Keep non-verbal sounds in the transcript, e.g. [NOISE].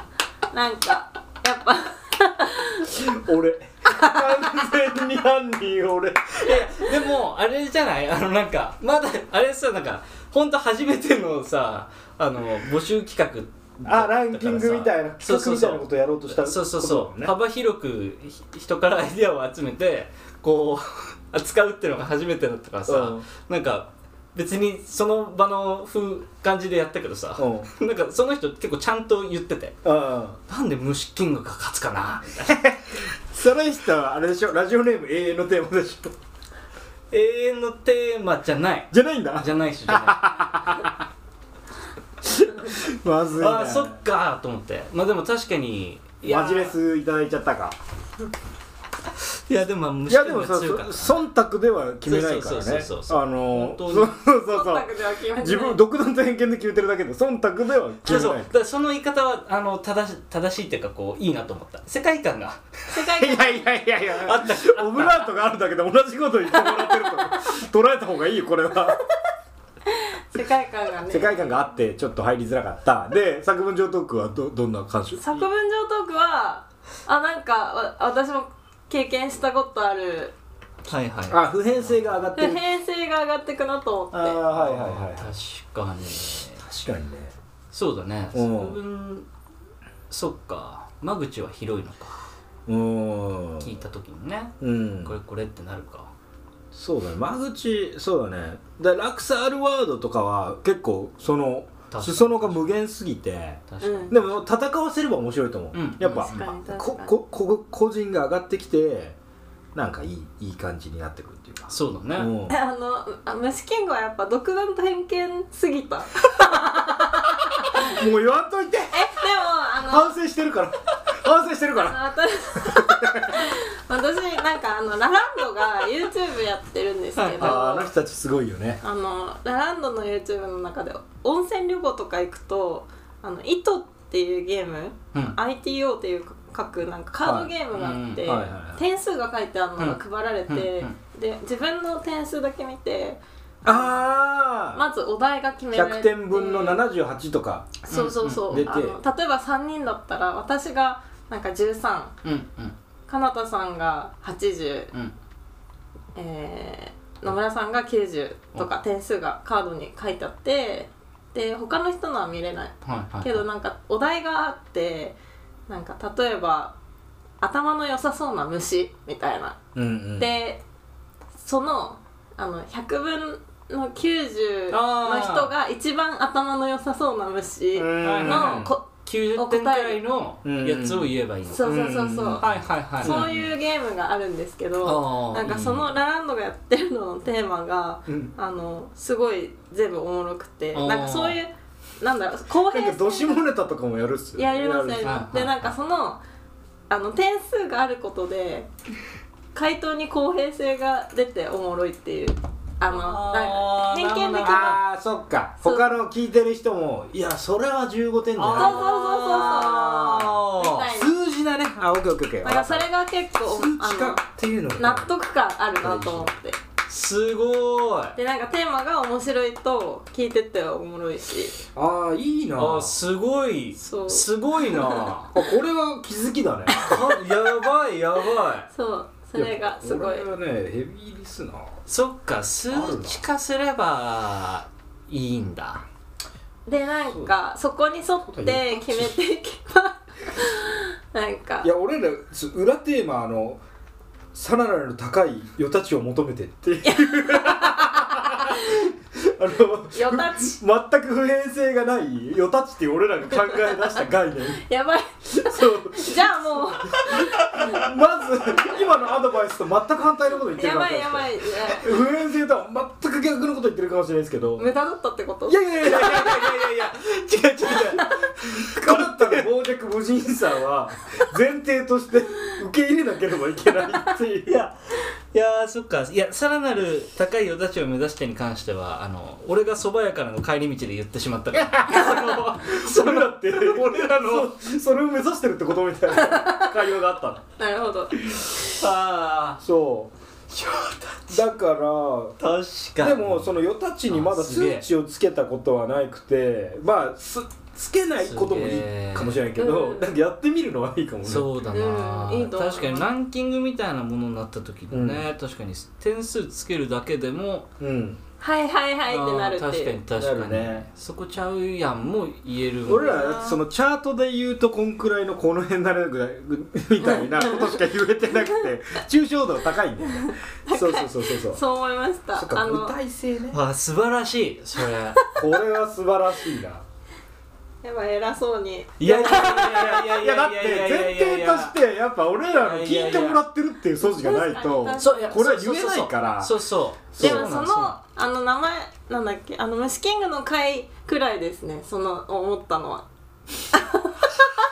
なんかやっぱ俺完全に犯人俺いやでもあれじゃないあのなんかまだあれさなんかほんと初めてのさあの募集企画あランキングみたいなそう企そ画みたいなうそこうとやろうとしたそうそうこそう、とだもんね幅広くひ人からアイディアを集めてこう [LAUGHS] 扱うっていうのが初めてだったからさ、うんなんか別にその場の風感じでやったけどさ、なんかその人結構ちゃんと言っててうんなんで虫キングが勝つかなみたいなその人はあれでしょラジオネーム永遠のテーマでしょ永遠のテーマじゃないじゃないんだじゃない人じゃないまずいねああそっかーと思ってまあでも確かにいやーマジレスいただいちゃったかいやでもい虫やキでングもがさそ強かった忖度では決めないからねそうそうそうそうあのー本そう当そにうそう忖度では決めない自分独断と偏見で決めてるだけで忖度ではそう決そめなうだいからその言い方はあの正し正しいっていうかこういいなと思った世界観が世界い観やいやいやいやあっ [LAUGHS] たオブラートがあるだけで同じこと言ってもらってると捉えた方がいいよこれは世界観が [LAUGHS] [LAUGHS] ね世界観があってちょっと入りづらかったで作文上トークはどどんな感触作文上トークはあなんかわ私も経験したことあるはいはいあ普遍性が上がって [LAUGHS] る編成が上がってくなと思あっはいてはいはい確かに確かにねそうだねうん作文そっか間口は広いのかうん聞いた時にねうんこれこれってなるかそうだね間口そうだねだから落差あるワードとかは結構その確かに裾野が無限すぎて確かに、うんでも戦わせれば面白いと思う、うんやっぱ確かに確かにこここ個人が上がってきてなんかいいいい感じになってくるっていうかそうだねうんえあのあ虫キングはやっぱ独断と偏見す [LAUGHS] ぎたもう言わんといてえでもあの反省してるから反省してるからあの私 [LAUGHS] 私なんかあのラランドが YouTube やってるんですけどあーあの人たちすごいよねあのラランドの YouTube の中で温泉旅行とか行くと「あの糸」っていうゲームうん ITO っていう書くなんかカードゲームがあって、はいうんはいはいはい点数が書いてあるのが配られて、うんうんで自分の点数だけ見てああまずお題が決められ100て点分の78とかそうそうそう、うんうん出てあの例えば3人だったら私がなんか13うんうんかなたさんが80、うんえー野村さんが90とか点数がカードに書いてあってで他の人のは見れないはいはいけどなんかお題があってなんか例えば頭の良さそうな虫みたいなうんうんでそのあの100分の90あのー人が一番頭の良さそうな虫うのんはいこ90点くらいのやつを言えばいいのかそうそうそうそう、うんはいはいはいそういうゲームがあるんですけあどーなんかそのラランドがやってるののテーマが、あのすごい全部おもろくてあーなんかそういうなんだろう公なん平かどし性もネタとかもやるっすよやりますやりやまるはすいはいでなんかそのあの点数があることで回答に公平性が出ておもろいっていうあのあーなんか偏見的なああそっかそう他の聞いてる人もいやそれは15点じゃそうそうそうそうみなたいい数字だねあオッケーオッケーオッケーなんかそれが結構数値化あっていうのの納得感あるなと思って。すごいでなんかテーマが面白いと聞いてておもろいしああいいなあすごいそうすごいなあこれは気づきだねあやばいやばいそうそれがすごいこれはねヘビーリスナーそっか数値化すればいいんだでなんかそこに沿って決めていけばなんかいや俺らす裏テーマあのさらなる高い与太刀を求めてっていう [LAUGHS] あのよたち全く普遍性がない与太刀っていう俺らが考え出した概念やばいそうじゃあもうまず今のアドバイスと全く反対のこと言ってるやわばけいですやばいいや普遍性とは全く逆のこと言ってるかもしれないですけど無駄だったってこといやいやいやいやいやいやいや違う違う違うこうなったら傍若無人さんは前提として受け入れなければいけないっていういやいやーそっかいやさらなる高い与太刀を目指してに関してはあの俺がそば屋からの帰り道で言ってしま [LAUGHS] ったからその俺らって俺らのそれを目指してるってことみたいな会話があったのなるほどそのあそうだかー確らかでにもその与太刀にまだあすげ数え値をつけたことはなくてまあすつけないこともいすいげえかもしれないけどうんなんかやってみるのはいいかもねそうだな、うんいいと思う確かにランキングみたいなものになった時にね、確かに点数つけるだけでもうんはいはいはいってなるあーっていう確かに確かに、なるねそこちゃうやんも言えるもん俺らだってそのチャートで言うとこんくらいのこの辺だねぐらいみたいなことしか言えてなく [LAUGHS] て抽象度が高いんだよねそうそうそうそうそうそう思いましたそっあかの歌い性ねあ素晴らしいそれこれは素晴らしいなやばい偉そうにいやいやいやいやいやいやだって前提としてやっぱ俺らの聞いてもらってるっていう素地がないとそういやこれは言えないからそうそうでうもそのあの名前なんだっけあの虫キングの回くらいですねその思ったのは